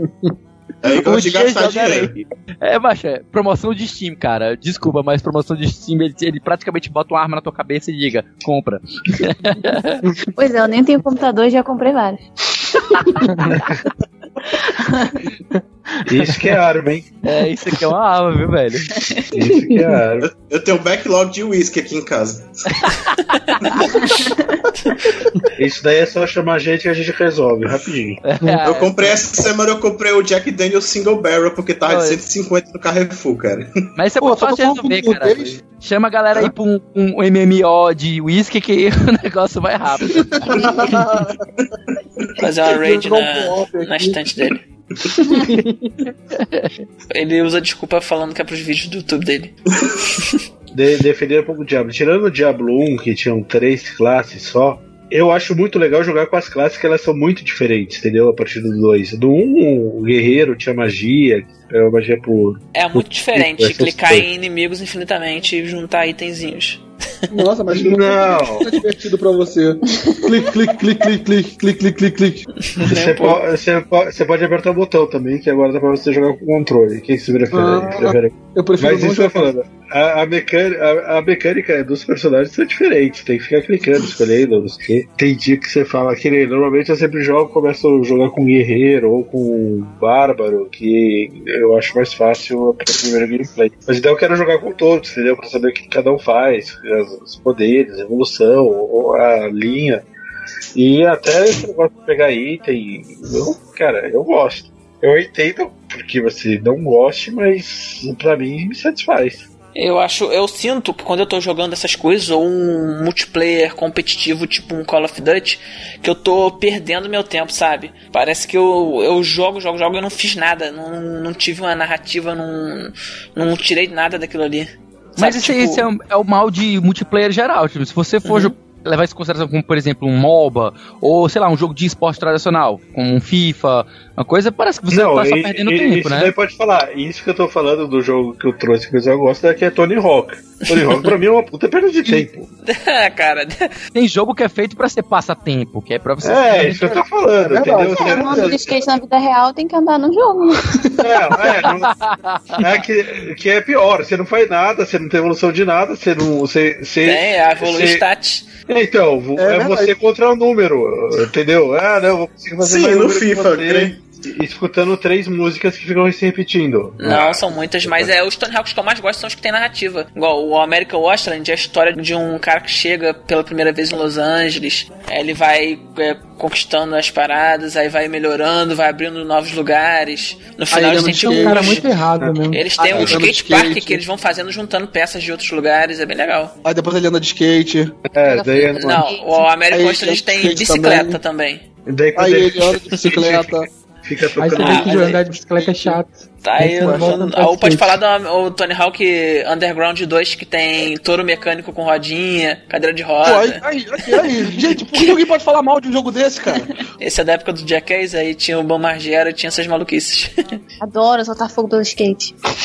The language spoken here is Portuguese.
É igual Um de dia gastar dinheiro. É, macho, é promoção de Steam, cara. Desculpa, mas promoção de Steam, ele, ele praticamente bota uma arma na tua cabeça e diga, compra. Pois é, eu nem tenho computador e já comprei vários. Isso que é arma, hein? É, isso aqui é uma arma, viu, velho? Isso que é arma. Eu, eu tenho um backlog de whisky aqui em casa. Isso daí é só chamar a gente que a gente resolve, rapidinho. Eu comprei essa semana, eu comprei o Jack Daniels Single Barrel porque tava de Olha. 150 no Carrefour, cara. Mas isso é muito fácil de resolver, cara. vocês. Chama a galera aí pra um, um MMO de whisky que o negócio vai rápido. Fazer uma raid na, na estante dele. Ele usa desculpa falando que é pros vídeos do YouTube dele. De, defender um pouco o Diablo. Tirando o Diablo 1, que tinham três classes só, eu acho muito legal jogar com as classes que elas são muito diferentes, entendeu? A partir do 2. Do 1, o guerreiro tinha magia, é uma magia por. É muito diferente essas clicar em inimigos infinitamente e juntar itenzinhos. Nossa, mas Não. tá divertido pra você. Clique, clique, clique, clique, clique, clique, clique, clique. Você, po- você po- você pode apertar o botão também, que agora dá pra você jogar com controle. O que que você prefere? Ah, Prefere- Eu prefiro Mas não isso que eu tô falando. A, a, mecânica, a, a mecânica dos personagens são diferentes. Tem que ficar clicando, escolhendo, não sei o quê. Tem dia que você fala que nem- normalmente eu sempre jogo, começo a jogar com guerreiro ou com bárbaro, que eu acho mais fácil pra primeiro gameplay. Mas então eu quero jogar com todos, entendeu? Pra saber o que cada um faz, os poderes, a evolução, a linha. E até esse negócio de pegar item, eu, cara, eu gosto. Eu entendo porque você não goste, mas pra mim me satisfaz. Eu acho, eu sinto que quando eu tô jogando essas coisas, ou um multiplayer competitivo, tipo um Call of Duty, que eu tô perdendo meu tempo, sabe? Parece que eu, eu jogo, jogo, jogo e eu não fiz nada. Não, não tive uma narrativa, não, não tirei nada daquilo ali. Mas Sabe, esse, tipo- esse é, o, é o mal de multiplayer geral. Tipo, se você for jo- levar isso em consideração como, por exemplo, um MOBA, ou sei lá, um jogo de esporte tradicional, como um FIFA, uma coisa, parece que você tá só e- perdendo e- tempo, isso né? daí pode falar. Isso que eu tô falando do jogo que eu trouxe que eu gosto é que é Tony Hawk. Tony Hawk pra mim é uma puta perda de tempo. cara, Tem jogo que é feito pra ser passatempo, que é pra você. É, isso que eu tô falando, É entendeu? É, Você- do skate na vida real tem que andar no jogo. É, é, não- é que, que é pior, você não faz nada, você não tem evolução de nada, você não. Você, você, tem a Evolu você- Stat. Então, vo- É é, você contra o número, entendeu? Ah, não, vou conseguir fazer Sim, mais no FIFA, creio. Escutando três músicas que ficam se repetindo. Não, são muitas, mas é os Tony Hawks que eu mais gosto são os que tem narrativa. Igual o American Wasteland é a história de um cara que chega pela primeira vez em Los Angeles. Ele vai é, conquistando as paradas, aí vai melhorando, vai abrindo novos lugares. No final ele eles têm muito tipo. Um cara muito errado mesmo. Eles têm Ah, um skate park skate. que eles vão fazendo juntando peças de outros lugares, é bem legal. Aí depois ele anda de skate. É, daí, é- Não, o American Wasteland tem bicicleta também. daí quando Aí ele ele anda de bicicleta. Fica Aí você tocando. vê Ah, que andar de bicicleta é chato. Tá Aí ou pode skate. falar do o Tony Hawk Underground 2 que tem touro mecânico com rodinha, cadeira de Pô, aí, roda. aí, aí, aí. Gente, por que alguém pode falar mal de um jogo desse, cara? Esse é da época do Jackass, aí tinha o Bam Margera e tinha essas maluquices. Adoro soltar fogo pelo skate.